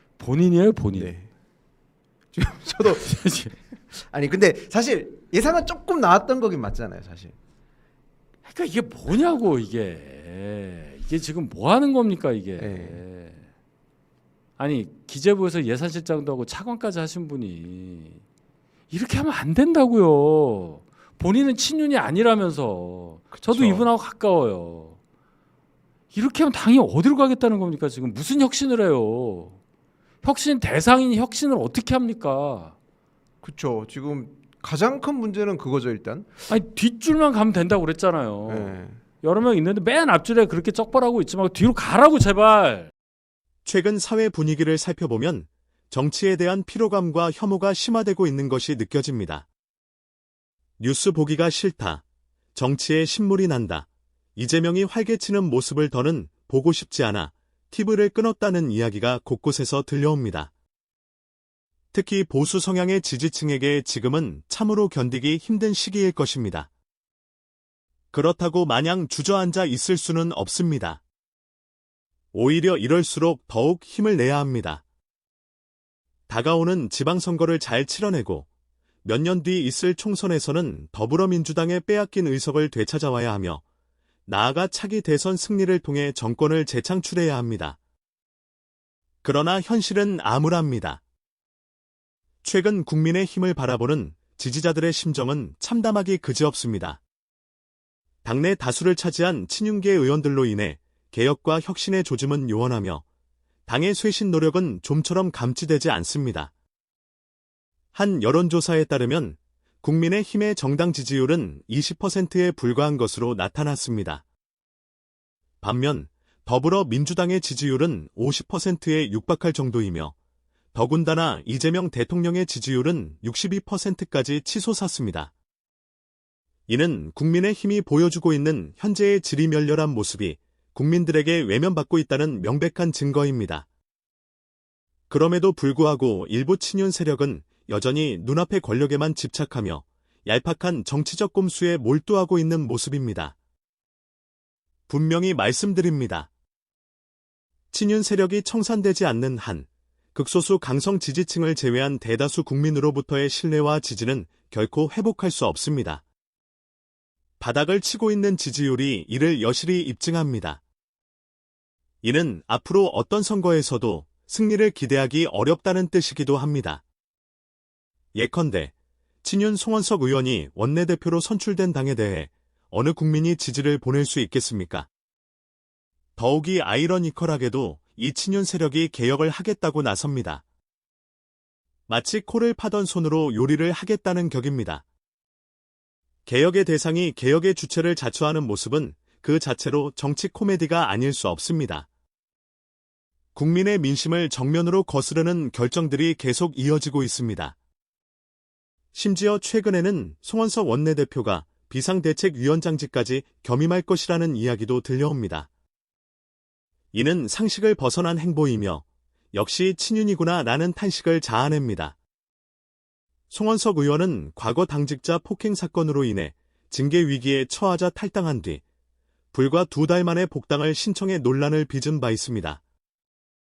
본인이에요, 본인. 네. 저도 아니 근데 사실 예상은 조금 나왔던 거긴 맞잖아요, 사실. 그러니까 이게 뭐냐고 이게 이게 지금 뭐 하는 겁니까 이게? 네. 아니 기재부에서 예산실장도 하고 차관까지 하신 분이 이렇게 하면 안 된다고요. 본인은 친윤이 아니라면서 저도 그쵸. 이분하고 가까워요. 이렇게 하면 당이 어디로 가겠다는 겁니까 지금 무슨 혁신을 해요? 혁신 대상인 혁신을 어떻게 합니까? 그렇죠. 지금 가장 큰 문제는 그거죠, 일단. 아니 뒷줄만 가면 된다고 그랬잖아요. 네. 여러 명 있는데 맨 앞줄에 그렇게 쩍벌하고 있지 말고 뒤로 가라고 제발. 최근 사회 분위기를 살펴보면 정치에 대한 피로감과 혐오가 심화되고 있는 것이 느껴집니다. 뉴스 보기가 싫다. 정치에 신물이 난다. 이재명이 활개치는 모습을 더는 보고 싶지 않아 TV를 끊었다는 이야기가 곳곳에서 들려옵니다. 특히 보수 성향의 지지층에게 지금은 참으로 견디기 힘든 시기일 것입니다. 그렇다고 마냥 주저앉아 있을 수는 없습니다. 오히려 이럴수록 더욱 힘을 내야 합니다. 다가오는 지방선거를 잘 치러내고 몇 년 뒤 있을 총선에서는 더불어민주당의 빼앗긴 의석을 되찾아와야 하며 나아가 차기 대선 승리를 통해 정권을 재창출해야 합니다. 그러나 현실은 암울합니다. 최근 국민의 힘을 바라보는 지지자들의 심정은 참담하기 그지없습니다. 당내 다수를 차지한 친윤계 의원들로 인해 개혁과 혁신의 조짐은 요원하며 당의 쇄신 노력은 좀처럼 감지되지 않습니다. 한 여론조사에 따르면 국민의 힘의 정당 지지율은 20%에 불과한 것으로 나타났습니다. 반면 더불어민주당의 지지율은 50%에 육박할 정도이며 더군다나 이재명 대통령의 지지율은 62%까지 치솟았습니다. 이는 국민의 힘이 보여주고 있는 현재의 지리멸렬한 모습이 국민들에게 외면받고 있다는 명백한 증거입니다. 그럼에도 불구하고 일부 친윤 세력은 여전히 눈앞의 권력에만 집착하며 얄팍한 정치적 꼼수에 몰두하고 있는 모습입니다. 분명히 말씀드립니다. 친윤 세력이 청산되지 않는 한 극소수 강성 지지층을 제외한 대다수 국민으로부터의 신뢰와 지지는 결코 회복할 수 없습니다. 바닥을 치고 있는 지지율이 이를 여실히 입증합니다. 이는 앞으로 어떤 선거에서도 승리를 기대하기 어렵다는 뜻이기도 합니다. 예컨대 친윤 송원석 의원이 원내대표로 선출된 당에 대해 어느 국민이 지지를 보낼 수 있겠습니까? 더욱이 아이러니컬하게도 이 친윤 세력이 개혁을 하겠다고 나섭니다. 마치 코를 파던 손으로 요리를 하겠다는 격입니다. 개혁의 대상이 개혁의 주체를 자처하는 모습은 그 자체로 정치 코미디가 아닐 수 없습니다. 국민의 민심을 정면으로 거스르는 결정들이 계속 이어지고 있습니다. 심지어 최근에는 송원석 원내대표가 비상대책위원장직까지 겸임할 것이라는 이야기도 들려옵니다. 이는 상식을 벗어난 행보이며 역시 친윤이구나 라는 탄식을 자아냅니다. 송원석 의원은 과거 당직자 폭행 사건으로 인해 징계 위기에 처하자 탈당한 뒤 불과 두 달 만에 복당을 신청해 논란을 빚은 바 있습니다.